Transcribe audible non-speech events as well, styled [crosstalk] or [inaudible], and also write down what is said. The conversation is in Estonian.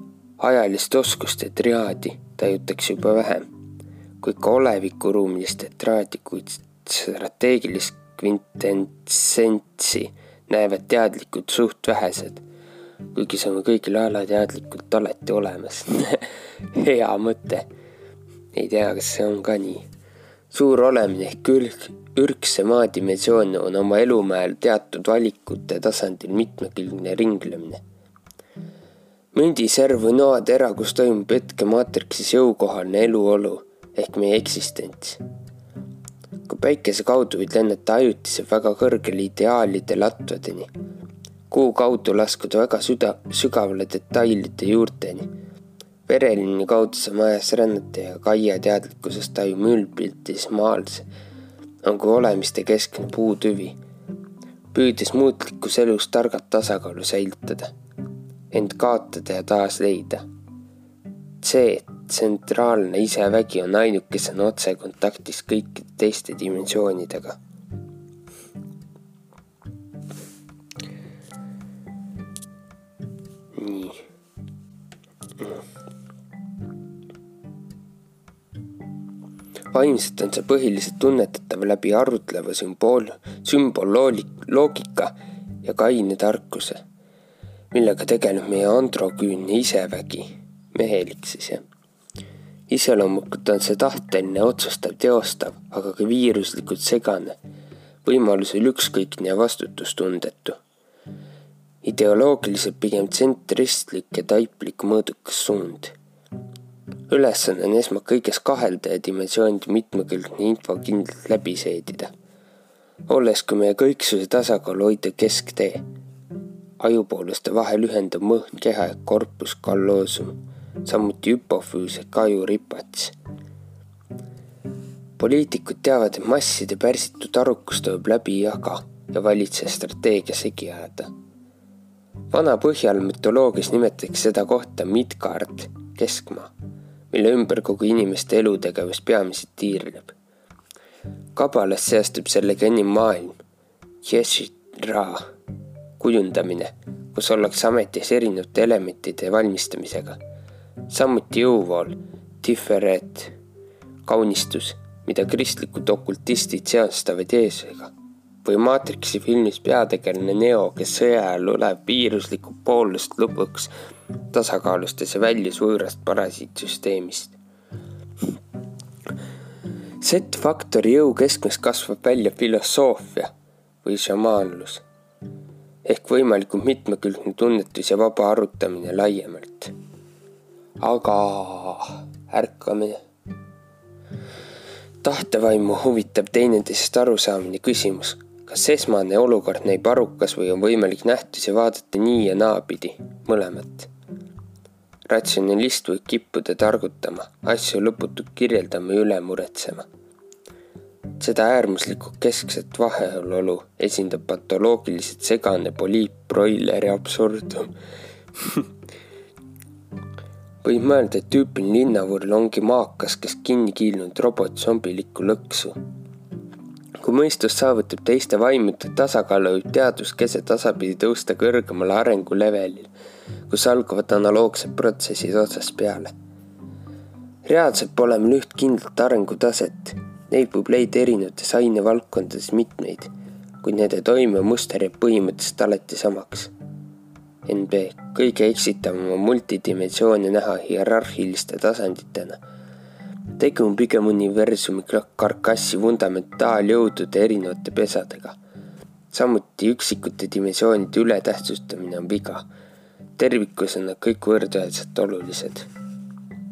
ajalist oskuste triaadi tajutakse juba vähem, kuid ka olevikuruumilist tetraadi, kuid strateegilist kvintessentsi näevad teadlikud suht vähesed. kuigi see on kõigil alateadlikult alati olemas [laughs] hea mõte. ei tea, kas see on ka nii. suur olemine ehk külg ürgse maadimensioon on oma elumäel teatud valikute tasandil mitmekülgne ringlemine. mündiserv või noatera, kus toimub hetkemaatriksis jõukohane eluolu ehk meie eksistents. Päikese kaudu võid lennata ajutiselt väga kõrgele ideaalide latvadeni, kuu kaudu laskuda väga süda, sügavale detailide juurteni vereliini kaudu saame ajas rännata ja Kaia teadlikkusest tajume üldpiltis maalse kui olemiste keskne puutüvi, püüdes muutlikus elus targalt tasakaalu säilitada, end kaotada ja taas leida. C tsentraalne isevägi on ainukesena otsekontaktis kõikide teiste dimensioonidega. nii. vaimselt on see põhiliselt tunnetatav läbi arutleva sümbool, sümboloolik-, loogika ja kaine tarkuse, millega tegeleb meie androküünne isevägi mehelik siis jah. iseloomulikult on see tahteline, otsustav, teostav, aga ka viiruslikult segane, võimalusel ükskõikne ja vastutustundetu ideoloogiliselt pigem tsentristlik ja taiplik mõõdukas suund. ülesanne on esmalt kõiges kahelda ja dimensioonide mitmekülgne info kindlalt läbi seedida. olles kui meie kõiksuse tasakaalu hoida kesktee, ajupooluste vahel ühendav mõhn keha ja korpus kalloosum, samuti hüpofüüs ehk ajuripats poliitikud teavad, et masside pärsitud arukus tuleb läbi jaga ja valitseja strateegia segi ajada vana Põhjal mütoloogias nimetatakse seda kohta Midgard, keskmaa, mille ümber kogu inimeste elutegevus peamiselt tiirleb. kabalas seastub sellega enim maailm, kujundamine, kus ollakse ametis erinevate elementide valmistamisega. Samuti jõuvool, Tiferet, kaunistus, mida kristlikud okultistid seostavad Jeesusega või Matrixi filmis peategelane Neo, kes sõja ajal tuleb viiruslikku poolust lõpuks tasakaalustas ja väljus võõrast parasiitsüsteemist. Z-faktori jõu keskmes kasvab välja filosoofia või šamaanlus ehk võimalikult mitmekülgne tunnetus ja vaba arutamine laiemalt. Aga ärkamine tahtevaimu huvitab teineteisest arusaamine küsimus, kas esmane olukord näib arukas või on võimalik nähtusi vaadata nii ja naapidi, mõlemat. ratsionalist võib kippuda targutama, asju lõputult kirjeldama ja üle muretsema. seda äärmuslikku keskset vaheolu esindab patoloogiliselt segane poliitbroileri absurdum [laughs] võib mõelda, et tüüpiline linnavurl ongi maakas, kes kinni kiilnud robotzombilikku lõksu kui mõistus saavutab teiste vaimude tasakaalu, võib teaduskese tasapisi tõusta kõrgemale arengulevelil, kus algavad analoogsed protsessid otsast peale. reaalselt pole meil üht kindlat arengutaset, neid võib leida erinevates ainevaldkondades mitmeid, kuid nende toimemuster jääb põhimõtteliselt alati samaks. NB, kõige eksitavam on multidimensioone näha hierarhiliste tasanditena tegu on pigem universumi karkassi fundamentaaljõudude erinevate pesadega. samuti üksikute dimensioonide ületähtsustamine on viga. tervikus on nad kõik võrdväärselt olulised.